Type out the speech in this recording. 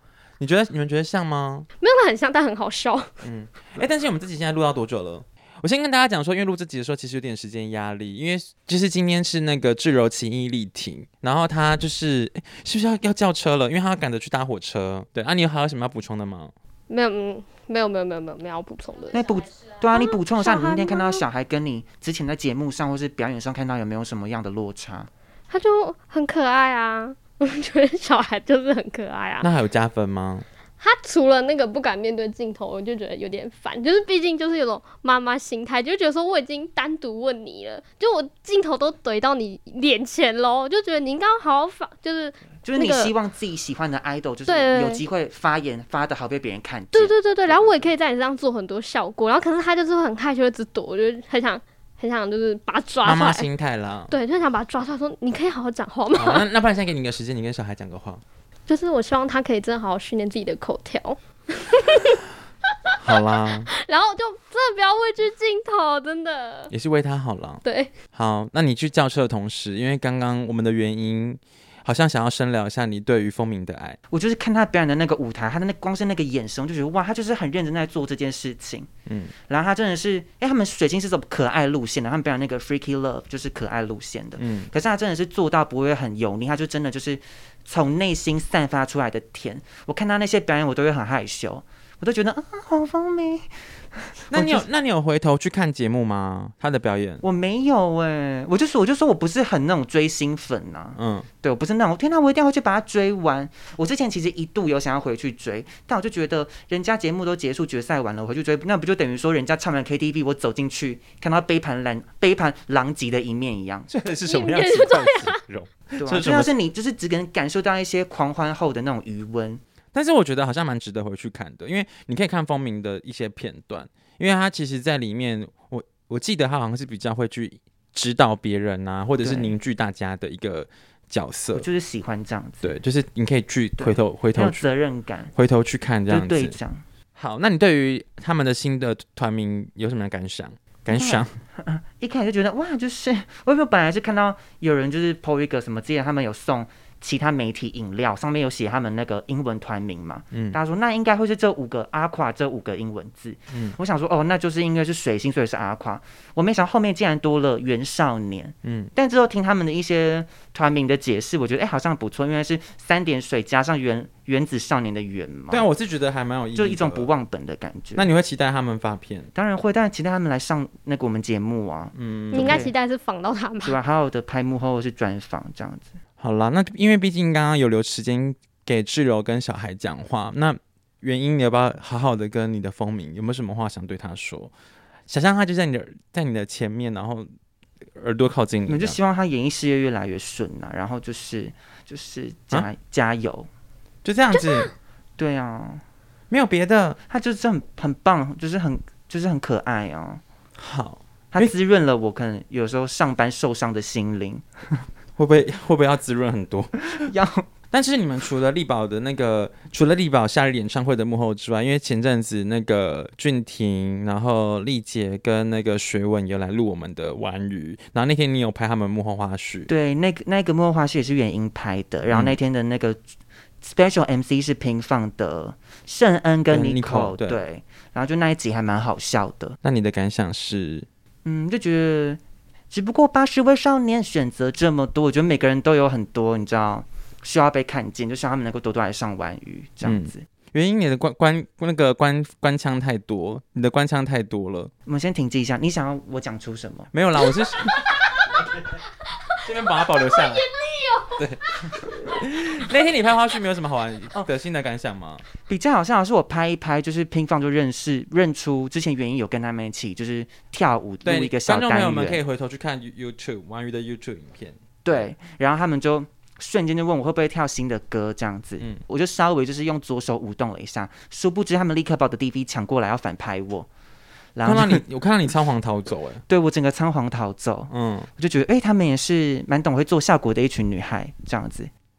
你觉得你们觉得像吗？没有，那很像，但很好笑。哎、但是我们自己现在录到多久了？我先跟大家讲说，因为录这集的时候其实有点时间压力，因为就是今天是那个智柔情义力挺，然后他就是、诶是不是要要叫车了？因为他要赶着去搭火车。对啊，你有还有什么要补充的吗？没有，嗯，没有，没有，没有，没有，没有要补充的。那补对啊，你补充一下，小你孩那天看到吗小孩跟你之前在节目上或是表演上看到有没有什么样的落差？他就很可爱啊，我觉得小孩就是很可爱啊。那还有加分吗？他除了那个不敢面对镜头，我就觉得有点烦，就是毕竟就是有种妈妈心态，就觉得说我已经单独问你了，就我镜头都怼到你脸前喽，就觉得你应该好好反，就是就是你那个希望自己喜欢的 idol，就是对有机会发言发的好被别人看见。对对对对，然后我也可以在你身上做很多效果，然后可是他就是会很害羞，一直躲，我就很想很想就是把他抓妈出妈来，心态啦。对，就很想把他抓出来说你可以好好讲话吗？好，那那不然现在给你一个时间，你跟小孩讲个话。就是我希望他可以真的好好训练自己的口条，好啦， 然后就真的不要畏惧镜头，真的。也是为他好了。对，好，那你去叫车的同时，因为刚刚我们的原因，好像想要深聊一下你对于风鸣的爱。我就是看他表演的那个舞台，他的那光是那个眼神，我就觉得哇，他就是很认真在做这件事情。嗯嗯，然后他真的是，哎、他们水晶是走可爱路线的，他们表演那个 freaky love 就是可爱路线的。嗯，可是他真的是做到不会很油腻，他就真的就是从内心散发出来的甜。我看他那些表演，我都会很害羞，我都觉得啊，好风靡。那你有我就那你有回头去看节目吗？他的表演？我没有哎、我就说我就说我不是很那种追星粉啊呐、嗯，对我不是那种，天哪，我一定要回去把它追完。我之前其实一度有想要回去追，但我就觉得人家节目都结束决赛完了，我回去追，那不就等于说人家唱完 KTV，我走进去看到杯盘狼杯盘狼藉的一面一样？这是什么样的你你就态形容？对这啊，是什就么要是你就是只能感受到一些狂欢后的那种余温。但是我觉得好像蛮值得回去看的，因为你可以看风鸣的一些片段，因为他其实在里面，我我记得他好像是比较会去指导别人啊，或者是对凝聚大家的一个角我色。就是喜欢这样子，对，就是你可以去对回头回很头有去责任感，回头去看这就样是子。队长。好，那你对于他们的新的团名有什么样的感想？感想？一开始就觉得哇，就是 我有没有本来是看到有人就是 PO 一个什么，之前他们有送其他媒体饮料，上面有写他们那个英文团名嘛，嗯大家说那应该会是这五个阿垮这五个英文字，嗯我想说哦，那就是应该是水星，所以是阿垮。我没想到后面竟然多了袁少年，嗯，但之后听他们的一些团名的解释，我觉得哎、好像不错，因为是三点水加上原原子少年的原嘛，对啊，我是觉得还蛮有意义，就一种不。忘本的感觉。那你会期待他们发片？当然会，但期待他们来上那个我们节目啊。嗯你应该期待是仿到他吧？对吧？还有的拍幕后是专访这样子，好啦，那因为毕竟刚刚有留时间给志柔跟小孩讲话，那原因你要不要好好的跟你的风鸣有没有什么话想对他说？想象他就在你的在你的前面，然后耳朵靠近我你们这就样，希望他演艺事业越来越顺啊，然后就是就是加、啊加油，就这样子，对啊，没有别的。他就是很很棒，就是很就是很可爱啊，好，他因为滋润了我可能有时候上班受伤的心灵，会不 会会不会要滋润很多？ 要但是你们除了力宝的那个，除了力宝夏日演唱会的幕后之外，因为前阵子那个俊廷，然后丽姐跟那个学文有来录我们的玩鱼，然后那天你有拍他们幕后花絮，对那个那个幕后花絮也是原音拍的，然后那天的那个 special MC 是平放的圣恩跟跟 n i c Nicole， o 对对，然后就那一集还蛮好笑的，那你的感想是？嗯，就觉得只不过八十位少年选择这么多，我觉得每个人都有很多，你知道需要被看见，就希望他们能够多多来上玩鱼这样子。原因你的官官那个官官腔太多，你的官腔太多了。我们先停机一下，你想要我讲出什么？没有啦，我是 这边把它保留下 来。对，那天你拍花絮没有什么好玩哦的新的感想吗？比较好笑的是，我拍一拍就是拼放就认识认出之前原因有跟他们一起就是跳舞录对，一个观小众朋友单们可以元，回头去看 You- YouTube 玩鱼的 YouTube 影片。对，然后他们就。瞬间就问我会不会跳新的歌这样子，嗯我就稍微就是用左手舞动了一下，殊不知他们立刻把我的 DV 抢过来要反拍我，然后看到就你，我看 到你仓皇逃走、哎，对我整个仓皇逃走，嗯。我就觉得，哎、她们也是蛮懂会做效果的一群女孩，这样子。